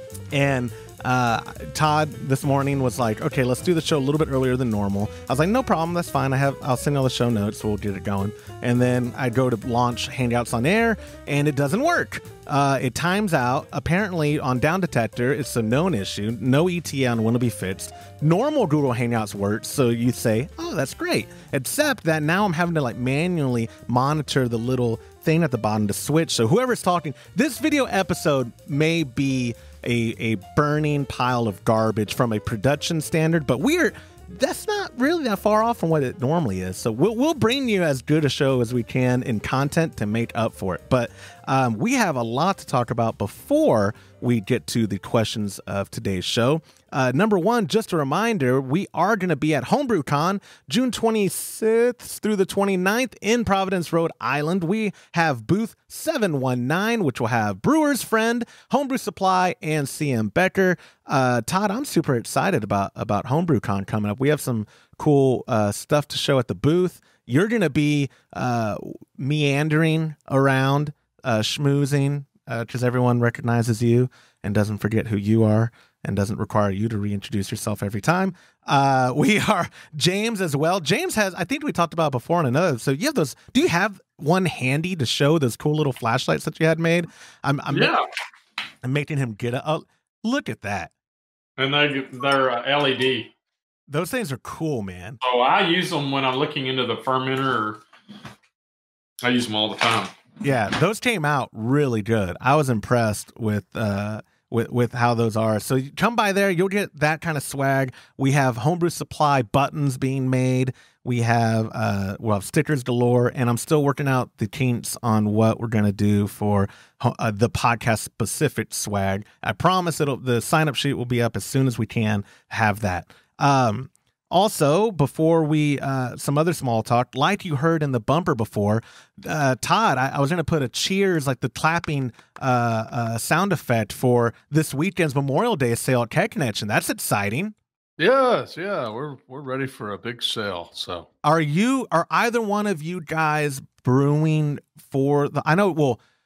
and uh, Todd this morning was like, "Okay, let's do the show a little bit earlier than normal." I was like, "No problem, that's fine. I have I'll send you all the show notes, we'll get it going." And then I go to launch Hangouts on Air, and it doesn't work. Uh, it times out. Apparently, on Down Detector, it's a known issue. No ETA on when to be fixed. Normal Google Hangouts works, so you say, "Oh, that's great." Except that now I'm having to like manually monitor the little thing at the bottom to switch. So whoever's talking, this video episode may be a, a burning pile of garbage from a production standard, but we're that's not really that far off from what it normally is. So we'll, we'll bring you as good a show as we can in content to make up for it. But um, we have a lot to talk about before we get to the questions of today's show. Uh, number one, just a reminder, we are going to be at HomebrewCon June 26th through the 29th in Providence, Rhode Island. We have booth 719, which will have Brewer's Friend, Homebrew Supply, and CM Becker. Uh, Todd, I'm super excited about, about HomebrewCon coming up. We have some cool uh, stuff to show at the booth. You're going to be uh, meandering around, uh, schmoozing, because everyone recognizes you and doesn't forget who you are and doesn't require you to reintroduce yourself every time. Uh, we are James as well. James has, I think we talked about before on another. So you have those. Do you have one handy to show those cool little flashlights that you had made? I'm, I'm, Yeah. I'm making him get a. Oh, look at that. And they, they're uh, LED. Those things are cool, man. Oh, I use them when I'm looking into the fermenter. I use them all the time. Yeah, those came out really good. I was impressed with uh with with how those are. So come by there, you'll get that kind of swag. We have homebrew supply buttons being made. We have uh well stickers galore, and I'm still working out the kinks on what we're gonna do for uh, the podcast specific swag. I promise it'll the sign up sheet will be up as soon as we can have that. Um, also, before we uh, some other small talk, like you heard in the bumper before, uh, Todd, I, I was going to put a cheers, like the clapping uh, uh, sound effect for this weekend's Memorial Day sale at Keg Connection. That's exciting. Yes, yeah, we're we're ready for a big sale. So Are you? Are either one of you guys brewing for the? I know. Well,